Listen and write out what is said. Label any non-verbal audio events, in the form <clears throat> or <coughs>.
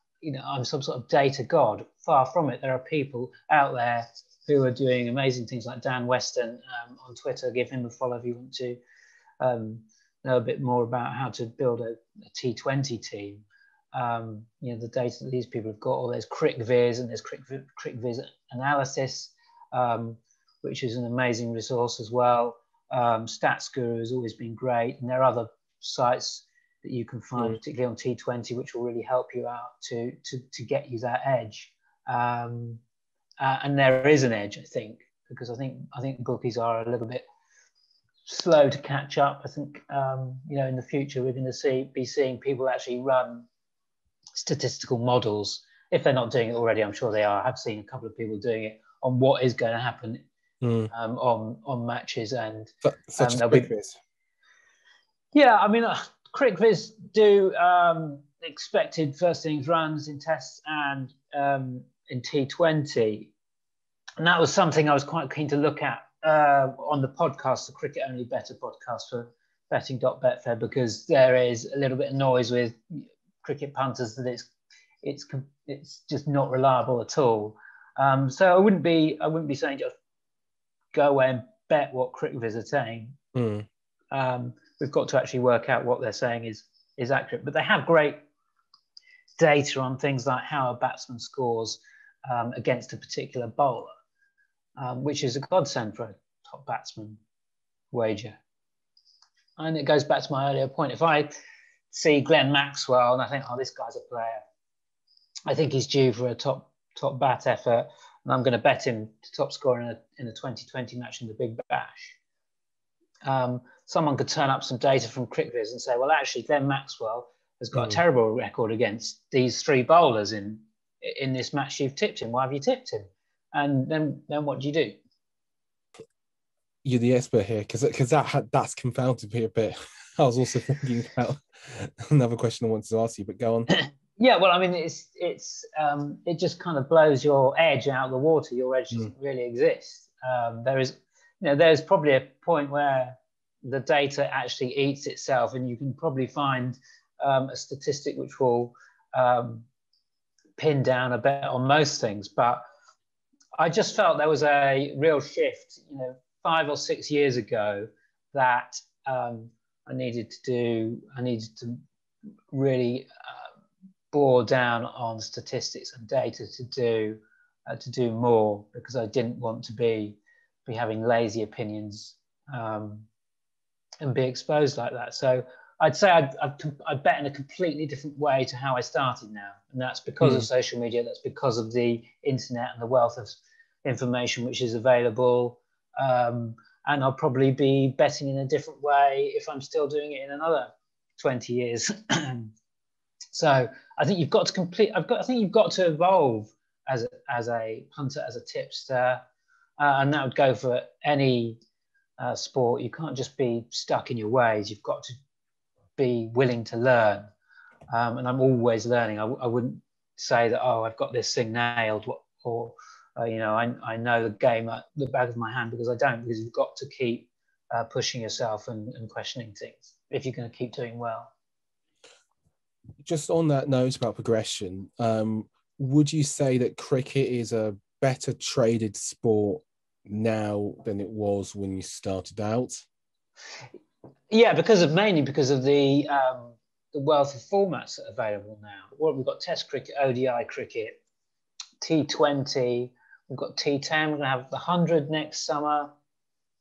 you know, I'm some sort of data god. Far from it. There are people out there who are doing amazing things like Dan Weston um, on Twitter. Give him a follow if you want to um, know a bit more about how to build a a T20 team. Um, you know, the data that these people have got, or there's CricViz and there's Crick, CricViz analysis, um, which is an amazing resource as well. Um, StatsGuru has always been great. And there are other sites that you can find, mm. particularly on T20, which will really help you out to, to, to get you that edge. Um, uh, and there is an edge, I think, because I think I think bookies are a little bit slow to catch up. I think um, you know in the future we're going to see be seeing people actually run statistical models. If they're not doing it already, I'm sure they are. I've seen a couple of people doing it on what is going to happen mm. um, on on matches and such um, be, Yeah, I mean, uh, CricViz do um, expected first innings runs in tests and um, in T20, and that was something I was quite keen to look at uh, on the podcast, the Cricket Only Better podcast for betting.betfair, because there is a little bit of noise with cricket punters that it's it's it's just not reliable at all. Um, so I wouldn't be I wouldn't be saying just go away and bet what CricViz are saying. Mm. Um, we've got to actually work out what they're saying is is accurate. But they have great data on things like how a batsman scores um, against a particular bowler um, which is a godsend for a top batsman wager. And it goes back to my earlier point. If I see Glenn Maxwell and I think, oh, this guy's a player, I think he's due for a top top bat effort, and I'm going to bet him to top scorer in a, in a 2020 match in the Big Bash. Um, someone could turn up some data from CricViz and say, well, actually, Glenn Maxwell has got mm. a terrible record against these three bowlers in in this match you've tipped him. Why have you tipped him? and then then what do you do? You're the expert here because because that had, that's confounded me a bit. <laughs> I was also thinking about <laughs> another question I wanted to ask you, but go on. <coughs> yeah, well, I mean, it's it's um, it just kind of blows your edge out of the water. Your edge doesn't mm. really exist. Um, there is, you know, there's probably a point where the data actually eats itself, and you can probably find um, a statistic which will um, pin down a bet on most things, but I just felt there was a real shift, you know, five or six years ago that um, I needed to do, I needed to really uh, bore down on statistics and data to do, uh, to do more because I didn't want to be, be having lazy opinions um, and be exposed like that. So I'd say I'd, I'd, I'd, bet in a completely different way to how I started now. And that's because mm. of hmm. social media, that's because of the internet and the wealth of information which is available. Um, and I'll probably be betting in a different way if I'm still doing it in another 20 years. <clears throat> so I think you've got to complete, I've got, I think you've got to evolve as as a punter, as a tipster. Uh, and that would go for any uh, sport. You can't just be stuck in your ways. You've got to be willing to learn. Um, and I'm always learning. I, I wouldn't say that, oh, I've got this thing nailed, What, or uh, you know, I, I know the game at the back of my hand because I don't, because you've got to keep uh, pushing yourself and, and questioning things if you're going to keep doing well. Just on that note about progression, um, would you say that cricket is a better traded sport now than it was when you started out? Yeah, because of mainly because of the um, the wealth of formats available now. What we've got Test cricket, ODI cricket, T20, We've got T10. We're going to have the 100 next summer.